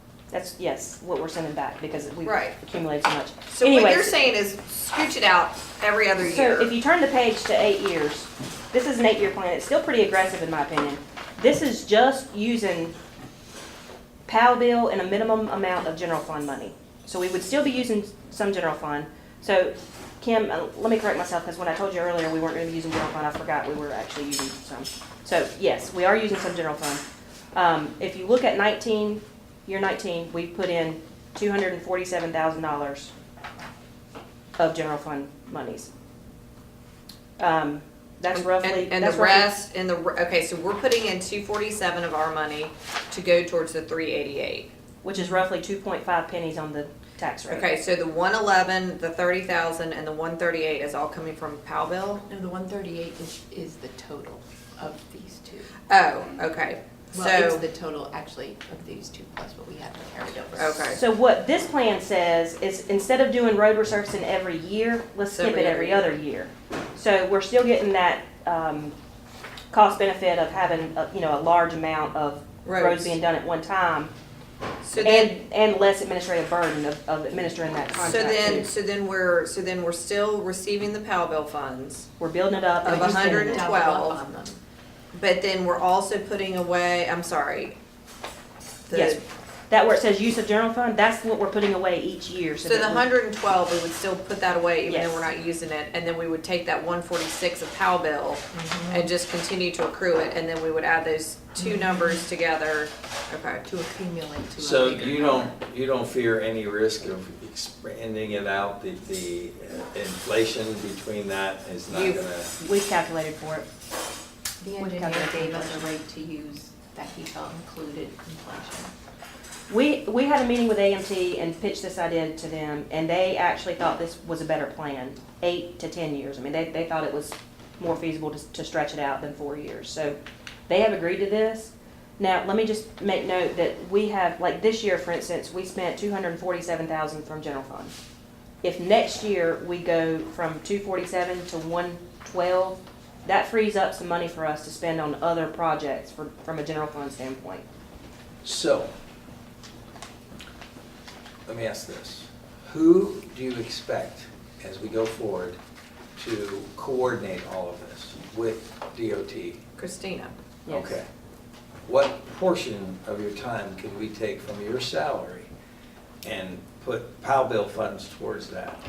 That's, yes, what we're sending back because we've Right. accumulated so much. So what you're Anyways, saying is scooch it out every other So if year. you turn the page to eight years, this is an eight-year plan. It's still pretty aggressive in my opinion. This is just using PAL bill and a minimum amount of general fund money. So we would still be using some general fund. So Kim, uh, let me correct myself because when I told you earlier we weren't going to be using general fund, I forgot we were actually using some. So yes, we are using some general fund. Um, if you look at nineteen, year nineteen, we put in two hundred and forty-seven thousand dollars of general fund monies. Um, that's And- roughly. And and that's the roughly- rest, and the, re- okay, so we're putting in two forty-seven of our money to go towards the three eighty-eight. Which is roughly two point five pennies on the tax rate. Okay, so the one eleven, the thirty thousand, and the one thirty-eight is all coming from Powell bill? No, the one thirty-eight is, is the total of these two. Oh, okay, Well, it's so, the total actually of these two plus what we have carried over. okay. So what this plan says is instead of doing road resurfacing every year, let's skip Every it other every year. other year. So we're still getting that, um, cost benefit of having, uh, you know, a large amount of roads Roads. being done at one time. So then, And, and less administrative burden of, of administering that so contract. then, too. so then we're, so then we're still receiving the Powell bill funds, We're building it up. and Of we're spending hundred it. and Double up 12. on them. but then we're also putting away, I'm sorry. the- Yes. That where it says use of general fund, that's what we're putting away each year. So the that we- hundred and twelve, we would still put that away even though we're Yes. not using it, and then we would take that one forty-six of Powell bill Mm-hmm. and just continue to accrue it, and then we would add those two numbers together, okay. To accumulate to a So bigger you number. don't, you don't fear any risk of expanding it out, the, the uh, inflation between that is not You- gonna, We've calculated for it. The Would engineer cover gave us a rate to use that he felt included inflation. We, we had a meeting with AMT and pitched this idea to them, and they actually thought this was a better plan, eight to 10 years. I mean, they, they thought it was more feasible to, to stretch it out than four years. So they have agreed to this. Now, let me just make note that we have, like this year, for instance, we spent 247,000 from general fund. If next year we go from 247 to 112, that frees up some money for us to spend on other projects for, from a general fund standpoint. so. Let me ask this, who do you expect, as we go forward, to coordinate all of this with DOT? Christina, Yes. Okay. What portion of your time can we take from your salary and put POW bill funds towards that?